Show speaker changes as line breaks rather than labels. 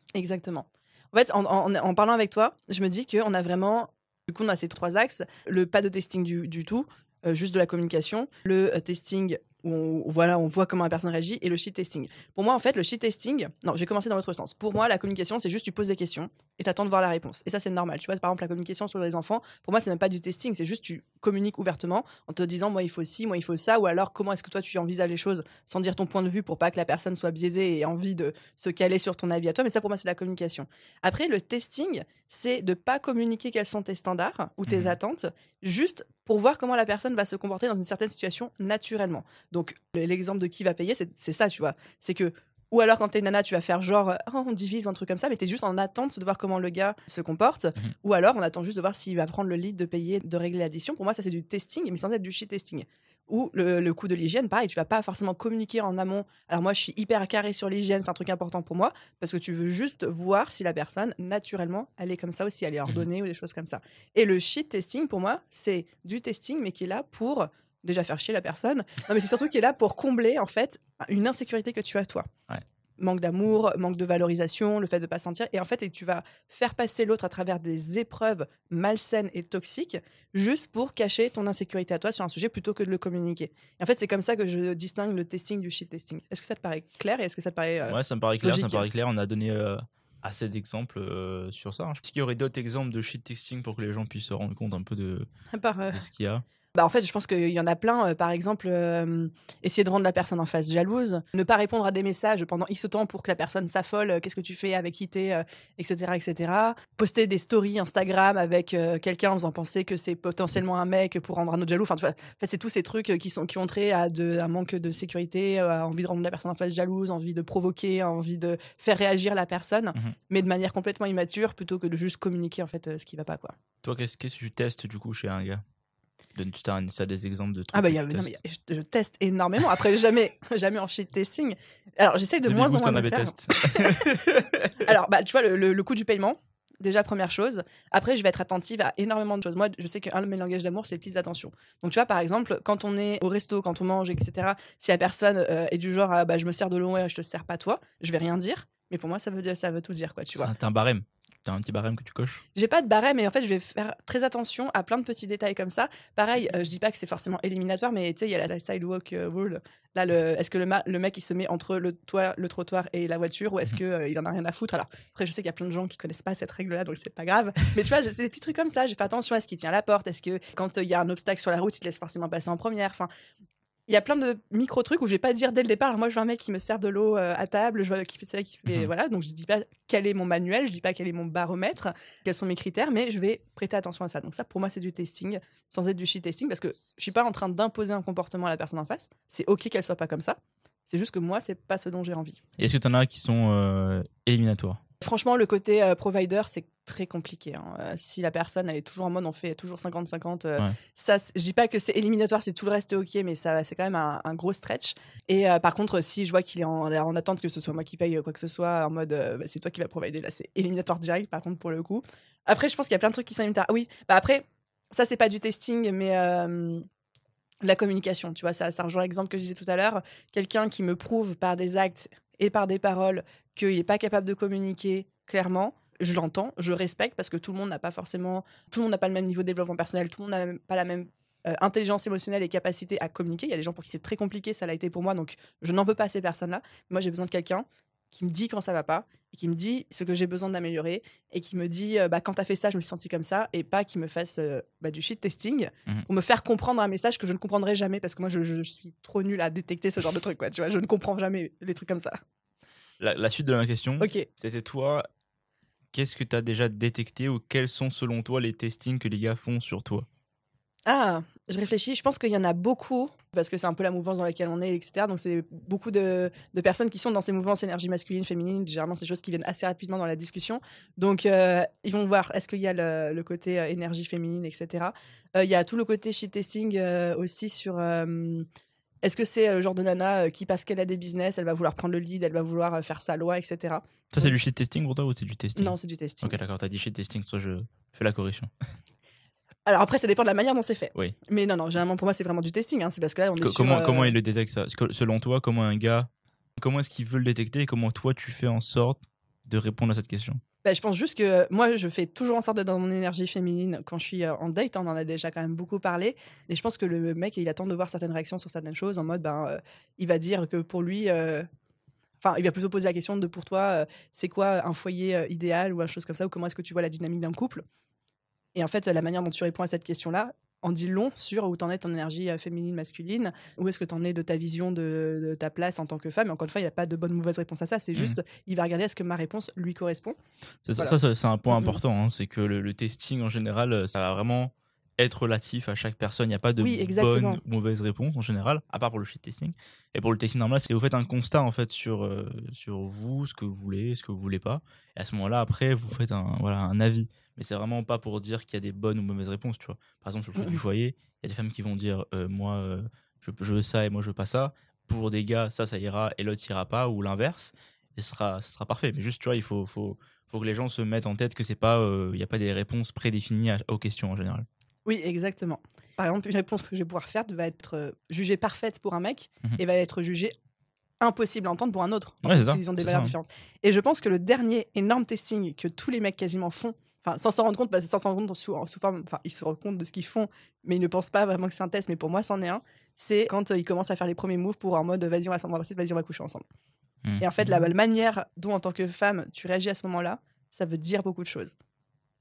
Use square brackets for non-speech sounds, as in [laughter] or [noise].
Exactement. En fait, en, en- en parlant avec toi, je me dis qu'on a vraiment. Du coup, on a ces trois axes le pas de testing du, du tout, euh, juste de la communication, le euh, testing où on, voilà, on voit comment la personne réagit, et le shit testing. Pour moi, en fait, le shit testing, non, j'ai commencé dans l'autre sens. Pour moi, la communication, c'est juste tu poses des questions et t'attends de voir la réponse. Et ça, c'est normal. Tu vois, par exemple, la communication sur les enfants, pour moi, c'est même pas du testing, c'est juste tu communiques ouvertement en te disant, moi, il faut ci, moi, il faut ça, ou alors comment est-ce que toi, tu envisages les choses sans dire ton point de vue pour pas que la personne soit biaisée et ait envie de se caler sur ton avis à toi. Mais ça, pour moi, c'est la communication. Après, le testing, c'est de pas communiquer quels sont tes standards ou tes
Mhm.
attentes, juste pour voir comment la personne va se comporter dans une certaine situation naturellement. Donc, le- l'exemple de qui va payer, c'est ça, tu vois. C'est que, ou alors quand t'es une nana, tu vas faire genre, euh, oh, on divise ou un truc comme ça, mais t'es juste en attente de voir comment le gars se comporte.
Mhm.
Ou alors, on attend juste de voir s'il va prendre le lead de payer, de régler l'addition. Pour moi, ça, c'est du testing, mais sans être du shit testing. Ou le, le coup de l'hygiène, pareil, tu vas pas forcément communiquer en amont. Alors moi, je suis hyper carré sur l'hygiène, c'est un truc important pour moi, parce que tu veux juste voir si la personne, naturellement, elle est comme ça ou si elle est ordonnée ou des choses comme ça. Et le shit testing, pour moi, c'est du testing, mais qui est là pour déjà faire chier la personne. Non, mais c'est surtout qui est là pour combler, en fait, une insécurité que tu as toi.
Ouais.
Manque d'amour, manque de valorisation, le fait de pas sentir. Et en fait, et tu vas faire passer l'autre à travers des épreuves malsaines et toxiques, juste pour cacher ton insécurité à toi sur un sujet plutôt que de le communiquer. Et en fait, c'est comme ça que je distingue le testing du shit testing. Est-ce que ça te paraît clair et est-ce que ça te paraît. euh,
Ouais, ça me paraît clair, ça me paraît clair. On a donné euh, assez d'exemples euh, sur ça. Est-ce qu'il y aurait d'autres exemples de shit texting pour que les gens puissent se rendre compte un peu de, [laughs]
par, euh,
de ce qu'il y a?
Bah, en fait, je pense qu'il y en a plein. Euh, par exemple, euh, essayer de rendre la personne en face jalouse, ne pas répondre à des messages pendant X temps pour que la personne s'affole. euh, Qu'est-ce que tu fais avec qui t'es, euh, etc., etc. Poster des stories Instagram avec euh, quelqu'un en faisant penser que c'est potentiellement un mec pour rendre un autre jaloux. Enfin, tu vois, en fait, c'est tous ces trucs qui sont qui ont trait à de, un manque de sécurité, à envie de rendre la personne en face jalouse, envie de provoquer, envie de faire réagir la personne,
Mhm.
mais de manière complètement immature plutôt que de juste communiquer en fait ce qui va pas quoi.
Toi, qu'est-ce que tu testes du coup chez un gars? Donne tu as, des exemples de trucs
Ah bah, y a- non, mais je, je teste énormément. Après, [laughs] jamais, jamais en shit testing. Alors, j'essaye de moins en moins de faire. [laughs] Alors, bah, tu vois, le, le- le coût du paiement, déjà, première chose. Après, je vais être attentive à énormément de choses. Moi, je sais qu'un de mes langages d'amour, c'est les petites attentions. Donc, tu vois, par exemple, quand on est au resto, quand on mange, etc., si la personne euh, est du genre, ah, bah, je me sers de l'eau, ouais, je te sers pas toi, je vais rien dire. Mais pour moi, ça veut, ça veut tout dire, quoi, tu vois.
T'as un barème. T'as un petit barème que tu coches.
J'ai pas de barème, mais en fait, je vais faire très attention à plein de petits détails comme ça. Pareil, euh, je dis pas que c'est forcément éliminatoire, mais tu sais, il y a la, la sidewalk euh, rule. Là, le, est-ce que le, le mec il se met entre le toit, le trottoir et la voiture, ou est-ce
Mhm.
que euh, il en a rien à foutre? Alors après, je sais qu'il y a plein de gens qui connaissent pas cette règle-là, donc c'est pas grave. [laughs] Mais tu vois, c'est des petits trucs comme ça. J'ai fait attention à ce qu'il tient la porte. Est-ce que quand euh, il y a un obstacle sur la route, il te laisse forcément passer en première? Enfin. Il y a plein de micro trucs où je vais pas dire dès le départ. Moi, je vois un mec qui me sert de l'eau euh, à table, je vois qui fait ça, qui fait
Mhm.
voilà. Donc je dis pas quel est mon manuel, je dis pas quel est mon baromètre quels sont mes critères, mais je vais prêter attention à ça. Donc ça, pour moi, c'est du testing, sans être du shit testing, parce que je suis pas en train d'imposer un comportement à la personne en face. C'est ok qu'elle soit pas comme ça. C'est juste que moi, c'est pas ce dont j'ai envie.
Et Est-ce que t'en as qui sont euh, éliminatoires?
Franchement, le côté euh, provider, c'est très compliqué. hein. Euh, si la personne, elle est toujours en mode, on fait toujours 50-50, euh,
Ouais.
ça, je dis pas que c'est éliminatoire si tout le reste est ok, mais ça, c'est quand même un, un gros stretch. Et euh, par contre, si je vois qu'il est en, en attente que ce soit moi qui paye quoi que ce soit, en mode, euh, bah, c'est toi qui vas provider, là, c'est éliminatoire direct, par contre, pour le coup. Après, je pense qu'il y a plein de trucs qui sont éliminatoires. Oui, bah après, ça, c'est pas du testing, mais la communication, tu vois, ça, ça rejoint l'exemple que je disais tout à l'heure. Quelqu'un qui me prouve par des actes et par des paroles qu'il n'est pas capable de communiquer clairement, je l'entends, je respecte parce que tout le monde n'a pas forcément, tout le monde n'a pas le même niveau de développement personnel, tout le monde n'a pas la même euh, intelligence émotionnelle et capacité à communiquer. Il y a des gens pour qui c'est très compliqué, ça l'a été pour moi, donc je n'en veux pas à ces personnes-là. Moi, j'ai besoin de quelqu'un qui me dit quand ça va pas et qui me dit ce que j'ai besoin d'améliorer et qui me dit euh, bah, quand t'as fait ça, je me suis senti comme ça et pas qui me fasse euh, bah, du shit testing
Mhm.
pour me faire comprendre un message que je ne comprendrai jamais parce que moi, je, je suis trop nulle à détecter ce genre de truc, quoi. Tu vois, je ne comprends jamais les trucs comme ça.
la, la suite de ma question,
Ok.
c'était toi, qu'est-ce que t'as déjà détecté ou quels sont selon toi les testings que les gars font sur toi?
Ah, je réfléchis. Je pense qu'il y en a beaucoup, parce que c'est un peu la mouvance dans laquelle on est, etc. Donc, c'est beaucoup de, personnes qui sont dans ces mouvances énergie masculine, féminine. Généralement, c'est des choses qui viennent assez rapidement dans la discussion. Donc, euh, ils vont voir, est-ce qu'il y a le, côté euh, énergie féminine, etc. Euh, Il y a tout le côté shit testing aussi sur... est-ce que c'est euh, le genre de nana euh, qui, parce qu'elle a des business, elle va vouloir prendre le lead, elle va vouloir euh, faire sa loi, etc.
Ça, c'est du shit testing pour toi ou c'est du testing?
Non, c'est du testing.
Ok, d'accord, t'as dit shit testing, toi je fais la correction. [laughs]
Alors après, ça dépend de la manière dont c'est fait.
Oui.
Mais non, non, généralement, pour moi, c'est vraiment du testing. hein. C'est parce que là, on est
Co-
sur,
comment,
euh,
comment il le détecte ça? Selon toi, comment un gars, comment est-ce qu'il veut le détecter et comment toi tu fais en sorte de répondre à cette question?
Bah, je pense juste que moi, je fais toujours en sorte d'être dans mon énergie féminine quand je suis euh, en date. On en a déjà quand même beaucoup parlé. Et je pense que le mec, il attend de voir certaines réactions sur certaines choses en mode, ben, euh, il va dire que pour lui, euh, enfin, il va plutôt poser la question de pour toi, euh, c'est quoi un foyer euh, idéal ou un chose comme ça, ou comment est-ce que tu vois la dynamique d'un couple? Et en fait, la manière dont tu réponds à cette question-là en dit long sur où t'en es ton énergie euh, féminine, masculine, où est-ce que t'en es de ta vision de, de ta place en tant que femme. Et encore une fois, il n'y a pas de bonne ou mauvaise réponse à ça. C'est juste, il va regarder est-ce que ma réponse lui correspond.
C'est
Voilà.
ça, c'est un point
Mhm.
important. hein, c'est que le, le testing en général, euh, ça va vraiment être relatif à chaque personne. Il n'y a pas de
Oui,
bonne ou mauvaise réponse en général, à part pour le shit testing. Et pour le testing normal, c'est vous faites un constat en fait sur euh, sur vous, ce que vous voulez, ce que vous voulez pas. Et à ce moment-là, après, vous faites un voilà un avis. Mais c'est vraiment pas pour dire qu'il y a des bonnes ou mauvaises réponses. Tu vois. Par exemple, sur le [clears throat]
Mhm.
du foyer, il y a des femmes qui vont dire euh, moi euh, je, je veux ça et moi je veux pas ça. Pour des gars, ça ça ira et l'autre ira pas ou l'inverse. Et ce sera ce sera parfait. Mais juste tu vois, il faut faut faut que les gens se mettent en tête que c'est pas il y a pas des réponses prédéfinies à- aux questions en général.
Oui, exactement. Par exemple, une réponse que je vais pouvoir faire va être euh, jugée parfaite pour un mec
Mhm.
et va être jugée impossible à entendre pour un autre.
Ouais, ça,
s'ils ont des valeurs
ça,
différentes. Et je pense que le dernier énorme testing que tous les mecs quasiment font, enfin sans s'en rendre compte, parce que sans s'en rendre compte sous, sous forme, enfin ils se rendent compte de ce qu'ils font, mais ils ne pensent pas vraiment que c'est un test. Mais pour moi, c'en est un. C'est quand euh, ils commencent à faire les premiers moves pour en mode vas-y on va s'embrasser, vas-y on va coucher ensemble.
Mhm.
Et en fait, la, la manière dont en tant que femme tu réagis à ce moment-là, ça veut dire beaucoup de choses.